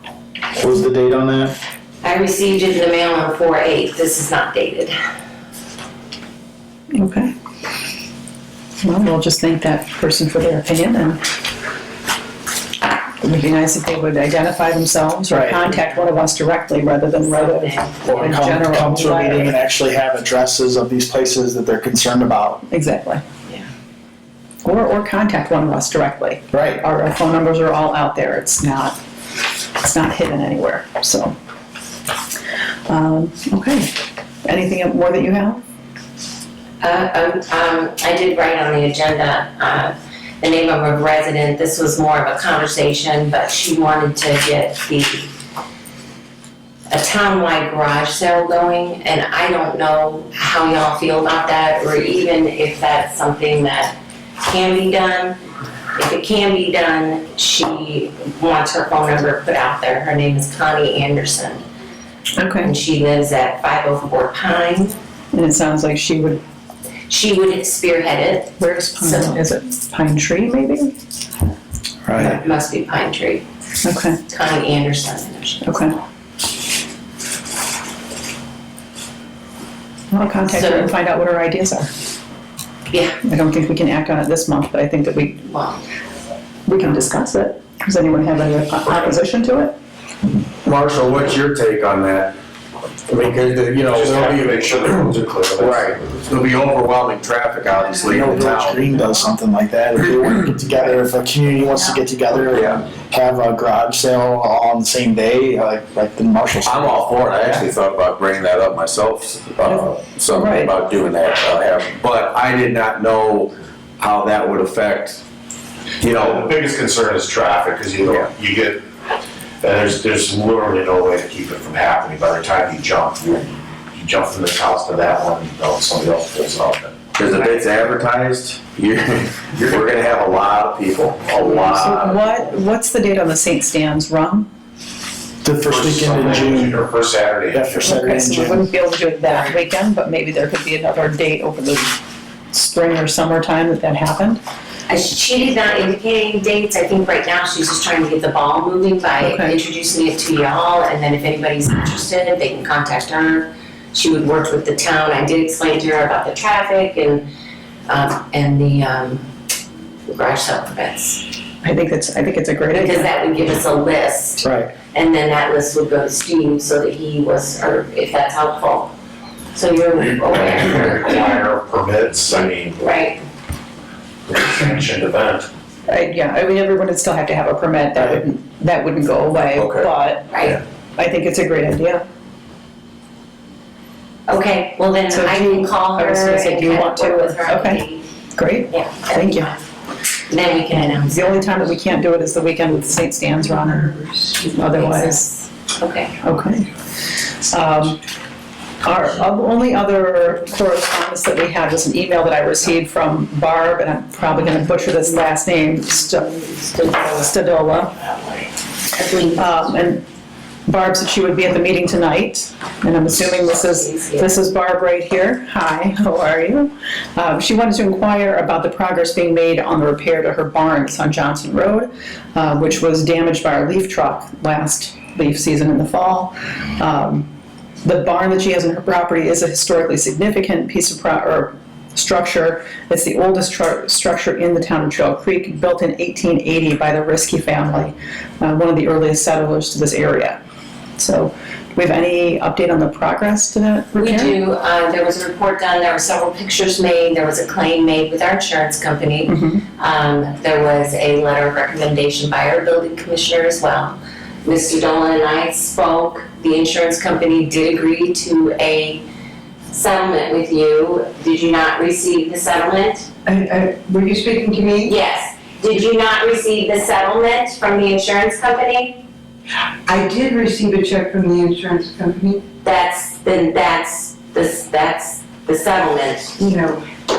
What was the date on that? I received it in the mail on four eight, this is not dated. Okay. Well, we'll just thank that person for their opinion and it would be nice if they would identify themselves or Right. contact one of us directly rather than write a, Or In come, general, come to a letter. meeting and actually have addresses of these places that they're concerned about. exactly. Yeah. Or, or contact one of us directly. Right. Our our phone numbers are all out there, it's not, it's not hidden anywhere, so. Um, okay, anything more that you have? Uh, um, um, I did write on the agenda, uh, the name of a resident, this was more of a conversation, but she wanted to get the, a townwide garage sale going, and I don't know how y'all feel about that, or even if that's something that can be done. If it can be done, she wants her phone number put out there, her name is Connie Anderson, Okay. and she lives at five oh four Pine. And it sounds like she would, She would spearhead it, where's So- Pine, is it Pine Tree maybe? Right. It Must be Pine Tree, Okay, Connie Anderson. okay. I'll contact her and find out what her ideas are. Yeah, I don't think we can act on it this month, but I think that we, well, we can discuss it. Does anyone have any opposition to it? Marshall, what's your take on that? I mean, 'cause the- you know, Just have to there'll be, make sure the roads are clear. right, there'll be overwhelming traffic, obviously, know in Village town. Green does something like that, if they want to get together, if a community wants to get together Yeah. and have a garage sale all on the same day, like, like the Marshall's. I'm all for it, I actually thought about bringing that up myself, uh, Right. something about doing that, uh, have- but I did not know how that would affect, you The know, biggest concern is traffic, because you Yeah. know, you get, and there's, there's literally no way to keep it from happening. By the time you jump, you, you jump from this house to that one, you know, somebody else pulls up. because if it's advertised, you're, you're, we're gonna have a lot of people, a So lot. what, what's the date on the St. Stan's run? The first weekend in Sunday, June, Or first Saturday. Yeah, first Saturday. Okay, so we June. wouldn't be able to do it that weekend, but maybe there could be another date over the spring or summertime that that happened? I- she did not indicate any dates, I think right now she's just trying to get the ball moving by Okay. introducing it to y'all, and then if anybody's interested, they can contact her. She would work with the town, I did explain to her about the traffic and, um, and the, um, garage sale permits. I think it's, I think it's a great Because idea. that would give us a list, right, and then that list would go to Steve, so that he was, or if that's helpful. So you're aware, Require permits, I mean, right? sanctioned event. I- Yeah, I mean, everyone would still have to have a permit, that wouldn't, that wouldn't go away, Okay. but Right, I think it's a great idea. okay, well then So I do can call I her was gonna and say, do you kind want of to? work with her. Okay. Great. Yeah. Thank you. Then we can announce. The only time that we can't do it is the weekend with St. Stan's run or otherwise. Okay, Okay. Um, Our o- only other correspondence that we had was an email that I received from Barb, and I'm probably gonna butcher this last name, Sta- Stadola. I believe, Um, And Barb said she would be at the meeting tonight, and I'm assuming this is, this is Barb right here. Hi, how are you? Um, She wanted to inquire about the progress being made on the repair to her barn that's on Johnson Road, uh, which was damaged by our leaf truck last leaf season in the fall. Um, The barn that she has on her property is a historically significant piece of pro, or structure. It's the oldest tru- structure in the town of Trail Creek, built in 1880 by the Risky family, uh, one of the earliest settlers to this area. So, do we have any update on the progress to that we repair? do, uh, there was a report done, there were several pictures made, there was a claim made with our insurance company. Mm-hmm. Mhm. Um, there was a letter of recommendation by our building commissioner as well. Mr. Dolan and I spoke, the insurance company did agree to a settlement with you. Did you not receive the settlement? I, I, were you speaking to me? Yes. Did you not receive the settlement from the insurance company? I did receive a check from the insurance company, That's, then that's, the that's the settlement. you know,